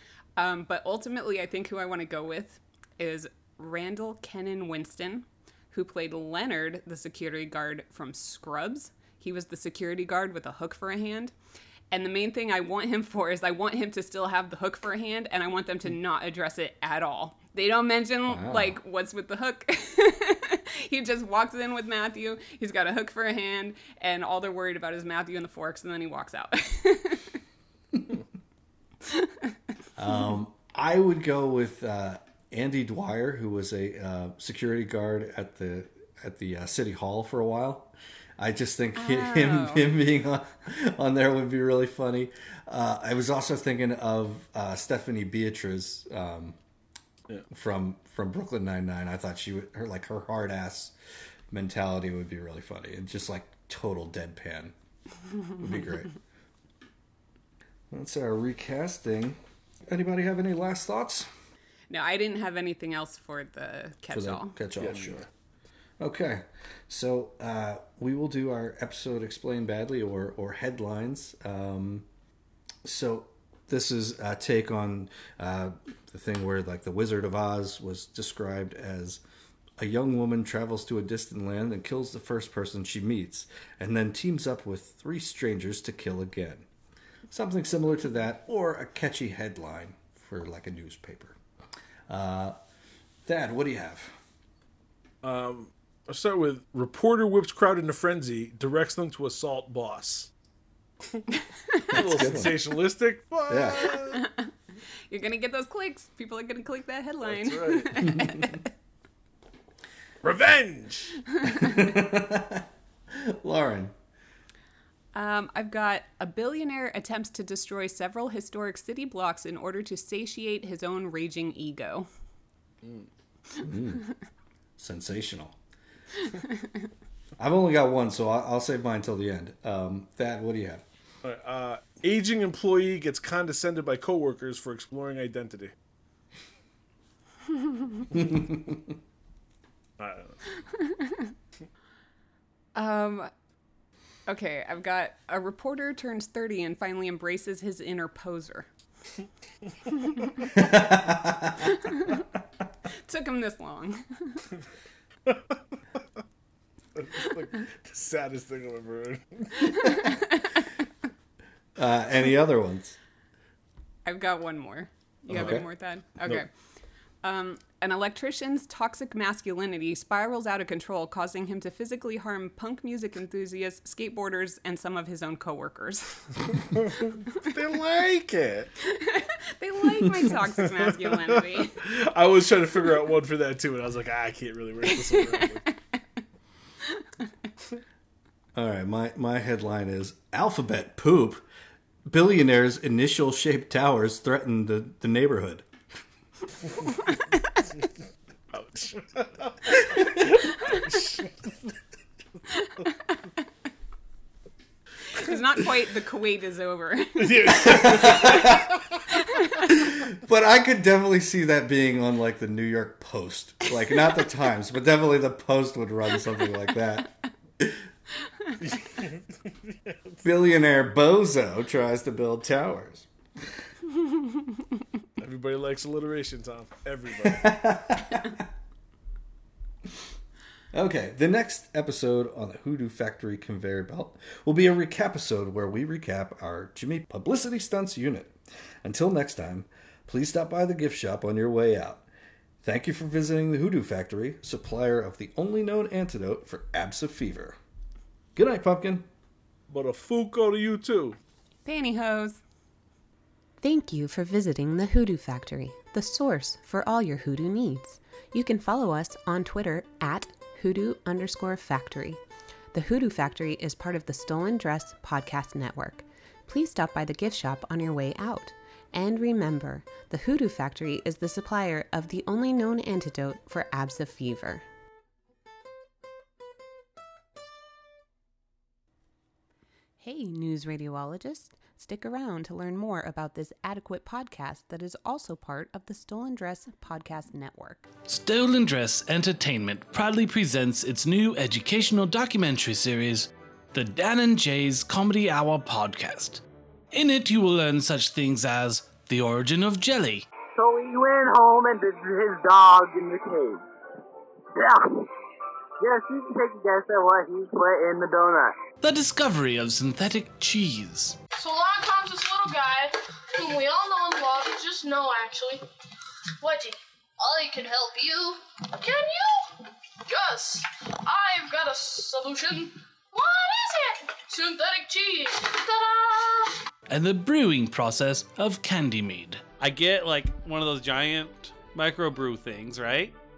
Um, but ultimately, I think who I want to go with is Randall Kennan Winston, who played Leonard, the security guard from Scrubs. He was the security guard with a hook for a hand. And the main thing I want him for is I want him to still have the hook for a hand and I want them to not address it at all. They don't mention wow. like what's with the hook. he just walks in with Matthew. He's got a hook for a hand and all they're worried about is Matthew and the forks and then he walks out. um, I would go with uh, Andy Dwyer, who was a uh, security guard at the at the uh, city hall for a while. I just think oh. him him being on, on there would be really funny. Uh, I was also thinking of uh, Stephanie Beatriz um, yeah. from from Brooklyn Nine Nine. I thought she would her like her hard ass mentality would be really funny and just like total deadpan would be great. That's our recasting. Anybody have any last thoughts? No, I didn't have anything else for the catch-all. Catch-all, yeah, sure. Okay, so uh, we will do our episode "Explain Badly" or or headlines. Um, so this is a take on uh, the thing where like the Wizard of Oz was described as a young woman travels to a distant land and kills the first person she meets, and then teams up with three strangers to kill again. Something similar to that, or a catchy headline for like a newspaper. Uh, Dad, what do you have? Um, I'll start with reporter whips crowd into frenzy, directs them to assault boss. a little sensationalistic, but yeah. You're gonna get those clicks. People are gonna click that headline. Right. Revenge. Lauren. Um, I've got a billionaire attempts to destroy several historic city blocks in order to satiate his own raging ego. Mm. Mm. Sensational. I've only got one, so I'll, I'll save mine till the end. Um, Thad, what do you have? Uh, aging employee gets condescended by coworkers for exploring identity. um, okay, I've got a reporter turns 30 and finally embraces his inner poser. Took him this long. like the saddest thing I've ever heard. uh, any other ones? I've got one more. You have any more, Thad? Okay. Nope. Um, an electrician's toxic masculinity spirals out of control, causing him to physically harm punk music enthusiasts, skateboarders, and some of his own coworkers. they like it. they like my toxic masculinity. I was trying to figure out one for that too, and I was like, ah, I can't really work this one. All right, my my headline is Alphabet poop. Billionaires' initial shaped towers threaten the, the neighborhood. Ouch. It's not quite the Kuwait is over. but I could definitely see that being on like the New York Post. Like not the Times, but definitely the Post would run something like that. Billionaire Bozo tries to build towers. Everybody likes alliteration, Tom. Everybody. okay, the next episode on the Hoodoo Factory conveyor belt will be a recap episode where we recap our Jimmy publicity stunts unit. Until next time, please stop by the gift shop on your way out. Thank you for visiting the Hoodoo Factory, supplier of the only known antidote for abscess fever. Good night, Pumpkin. But a Fuko to you too. Pantyhose. Thank you for visiting the Hoodoo Factory, the source for all your hoodoo needs. You can follow us on Twitter at hoodoo underscore factory. The Hoodoo Factory is part of the Stolen Dress Podcast Network. Please stop by the gift shop on your way out. And remember, the Hoodoo Factory is the supplier of the only known antidote for abscess fever. Hey, news radiologist. Stick around to learn more about this adequate podcast that is also part of the Stolen Dress Podcast Network. Stolen Dress Entertainment proudly presents its new educational documentary series, the Dan and Jay's Comedy Hour Podcast. In it, you will learn such things as the origin of jelly, So he went home and visited his dog in the cave. Yeah. Yes, you can take a guess at what he put in the donut. the discovery of synthetic cheese, So along comes this little guy, whom we all know and love, just know actually. Wedgie, I can help you. Can you? Yes, I've got a solution. What is it? Synthetic cheese. Ta-da! and the brewing process of candy mead. I get like one of those giant microbrew things, right?